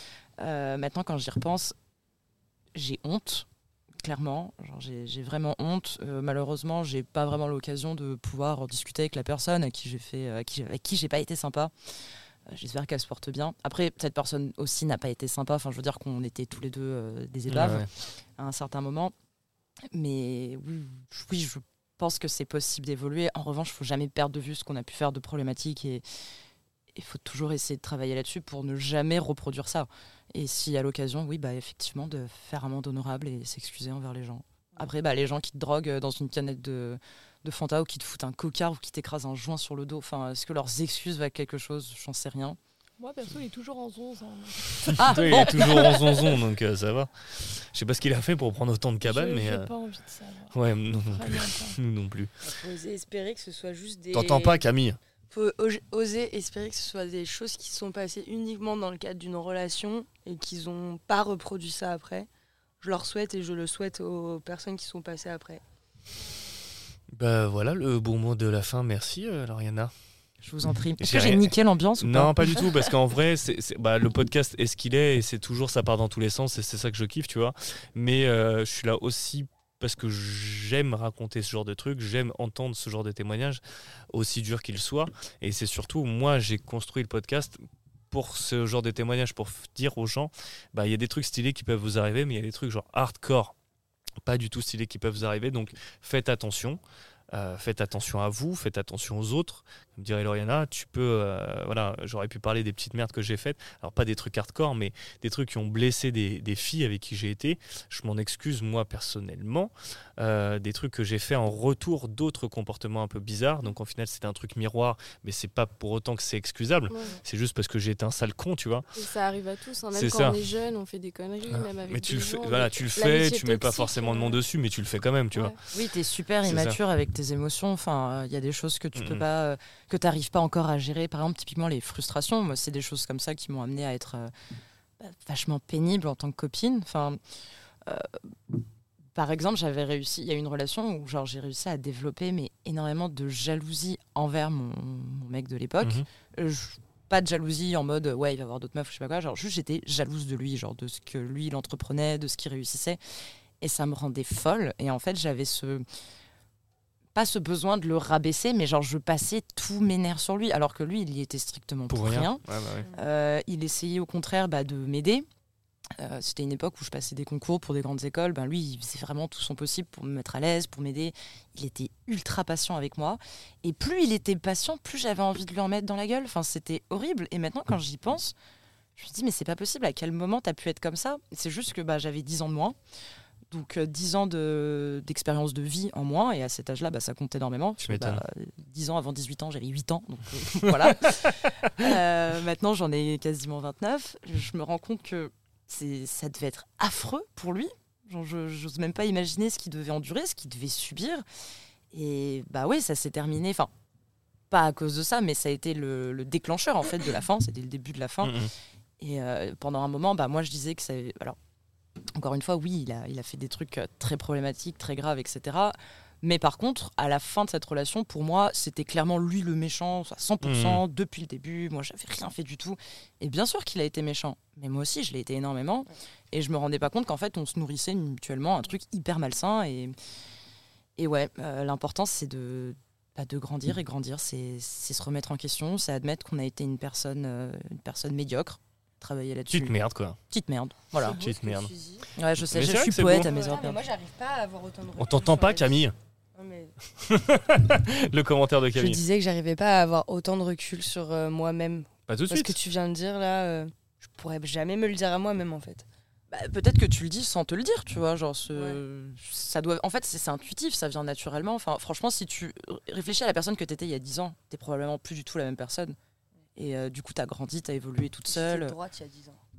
Euh, maintenant, quand j'y repense, j'ai honte. Clairement, j'ai vraiment honte. Euh, malheureusement, j'ai pas vraiment l'occasion de pouvoir discuter avec la personne à qui j'ai fait, à qui, avec qui j'ai pas été sympa. Euh, J'espère qu'elle se porte bien. Après, cette personne aussi n'a pas été sympa. Enfin, je veux dire qu'on était tous les deux euh, des Ouais, ouais. à un certain moment. Mais oui, je- oui, je pense que c'est possible d'évoluer. En revanche, il faut jamais perdre de vue ce qu'on a pu faire de problématique et il faut toujours essayer de travailler là-dessus pour ne jamais reproduire ça. Et si à l'occasion, oui, bah effectivement, de faire amende honorable et s'excuser envers les gens. Après, bah, les gens qui te droguent dans une canette de, de Fanta ou qui te foutent un cocard ou qui t'écrasent un joint sur le dos, enfin, est-ce que leurs excuses valent quelque chose? J'en sais rien. Moi, perso, il est toujours en 11 ans. Ah, Toi, il est toujours en zonzon, donc euh, ça va. Je sais pas ce qu'il a fait pour prendre autant de cabanes, Je- mais. J'ai euh, pas envie de savoir. Ouais, nous non plus. Nous non plus. Espérer que ce soit juste des. T'entends pas, Camille? Faut oser espérer que ce soit des choses qui se sont passées uniquement dans le cadre d'une relation et qu'ils n'ont pas reproduit ça après. Je leur souhaite et je le souhaite aux personnes qui sont passées après. Bah voilà le bon mot de la fin, merci euh, Lauriana. Je vous en prie. Est-ce J'ai que j'ai rien- niqué l'ambiance ou Non, pas du tout, parce qu'en vrai, bah, le podcast est ce qu'il est et c'est toujours ça part dans tous les sens et c'est ça que je kiffe, tu vois. Mais euh, je suis là aussi parce que j'aime raconter ce genre de trucs, j'aime entendre ce genre de témoignages, aussi dur qu'ils soient. Et c'est surtout, moi, j'ai construit le podcast pour ce genre de témoignages, pour dire aux gens, bah, il y a des trucs stylés qui peuvent vous arriver, mais il y a des trucs genre hardcore, pas du tout stylés qui peuvent vous arriver. Donc faites attention. Euh, faites attention à vous, faites attention aux autres. Comme dirait Lauriana, tu peux. euh, voilà, j'aurais pu parler des petites merdes que j'ai faites. Alors, pas des trucs hardcore, mais des trucs qui ont blessé des, des filles avec qui j'ai été. Je m'en excuse, moi, personnellement. Euh, des trucs que j'ai fait en retour d'autres comportements un peu bizarres. Donc, en final, c'était un truc miroir, mais c'est pas pour autant que c'est excusable. Ouais. C'est juste parce que j'ai été un sale con, tu vois. Et ça arrive à tous, hein. même quand ça. on est jeune, on fait des conneries, même avec Mais tu des le fais, gens, voilà, mais tu le fais, tu mets pas forcément de nom euh, dessus, mais tu le fais quand même, tu vois. Oui, t'es super ça. immature avec tes émotions. Enfin, il y a des choses que tu peux Mhm. pas, que t'arrives pas encore à gérer. Par exemple, typiquement les frustrations. Moi, c'est des choses comme ça qui m'ont amené à être euh, bah, vachement pénible en tant que copine. Enfin, euh, par exemple, j'avais réussi. Il y a eu une relation où genre j'ai réussi à développer mais énormément de jalousie envers mon, mon mec de l'époque. Mhm. Euh, pas de jalousie en mode ouais il va avoir d'autres meufs je sais pas quoi genre juste j'étais jalouse de lui genre de ce que lui il entreprenait de ce qu'il réussissait et ça me rendait folle et en fait j'avais ce pas ce besoin de le rabaisser mais genre je passais tous mes nerfs sur lui alors que lui il y était strictement pour, Pour rien. rien, Ouais, bah ouais. Euh, il essayait au contraire bah, de m'aider Euh, c'était une époque où je passais des concours pour des grandes écoles. Ben lui, il faisait vraiment tout son possible pour me mettre à l'aise, pour m'aider. Il était ultra patient avec moi. Et plus il était patient, plus j'avais envie de lui en mettre dans la gueule. Enfin, c'était horrible. Et maintenant, quand j'y pense, je me dis, mais c'est pas possible. À quel moment t'as pu être comme ça? C'est juste que bah, j'avais 10 ans de moins. Donc euh, 10 ans de- d'expérience de, vie en moins. Et à cet âge-là, bah, ça compte énormément. Que, m'étonnes. bah, 10 ans avant 18 ans, j'avais 8 ans. Donc euh, voilà. Euh, maintenant, j'en ai quasiment 29. Je me rends compte que ça devait être affreux pour lui. Genre, je n'ose même pas imaginer ce qu'il devait endurer, ce qu'il devait subir. Et bah oui, ça s'est terminé. Enfin, pas à cause de ça, mais ça a été le, le déclencheur en fait de la fin. C'était le début de la fin. Mhm. Et euh, pendant un moment, bah, moi je disais que ça. Alors, encore une fois, oui, il a, il a fait des trucs euh, très problématiques, très graves, etc. Mais par contre, à la fin de cette relation, pour moi, c'était clairement lui le méchant, à 100%, depuis le début. Moi, j'avais rien fait du tout. Et bien sûr qu'il a été méchant. Mais moi aussi, je l'ai été énormément. Et je me rendais pas compte qu'en fait, on se nourrissait mutuellement, un truc hyper malsain. Et, et ouais, euh, l'important, c'est de, bah, de grandir. Et grandir, c'est c'est se remettre en question, c'est admettre qu'on a été une personne, euh, une personne médiocre. Travailler là-dessus. Petite merde, quoi. Petite merde. Voilà. Petite merde. Ouais, je sais, Mais je suis poète beau. à mes Ouais, heures mais moi, j'arrive pas à avoir autant de On t'entend pas. Camille Non, mais Le commentaire de Je Camille. disais que j'arrivais pas à avoir autant de recul sur euh, moi-même. Pas tout de Parce suite. que tu viens de dire là, euh, je pourrais jamais me le dire à moi-même en fait. Bah, Peut-être que tu le dis sans te le dire, tu vois. Genre, ce- ça doit. En fait, c'est c'est intuitif, ça vient naturellement. Enfin, franchement, si tu réfléchis à la personne que tu étais il y a 10 ans, t'es probablement plus du tout la même personne. Et euh, du coup, t'as grandi, t'as évolué toute seule. droite il y a 10 ans.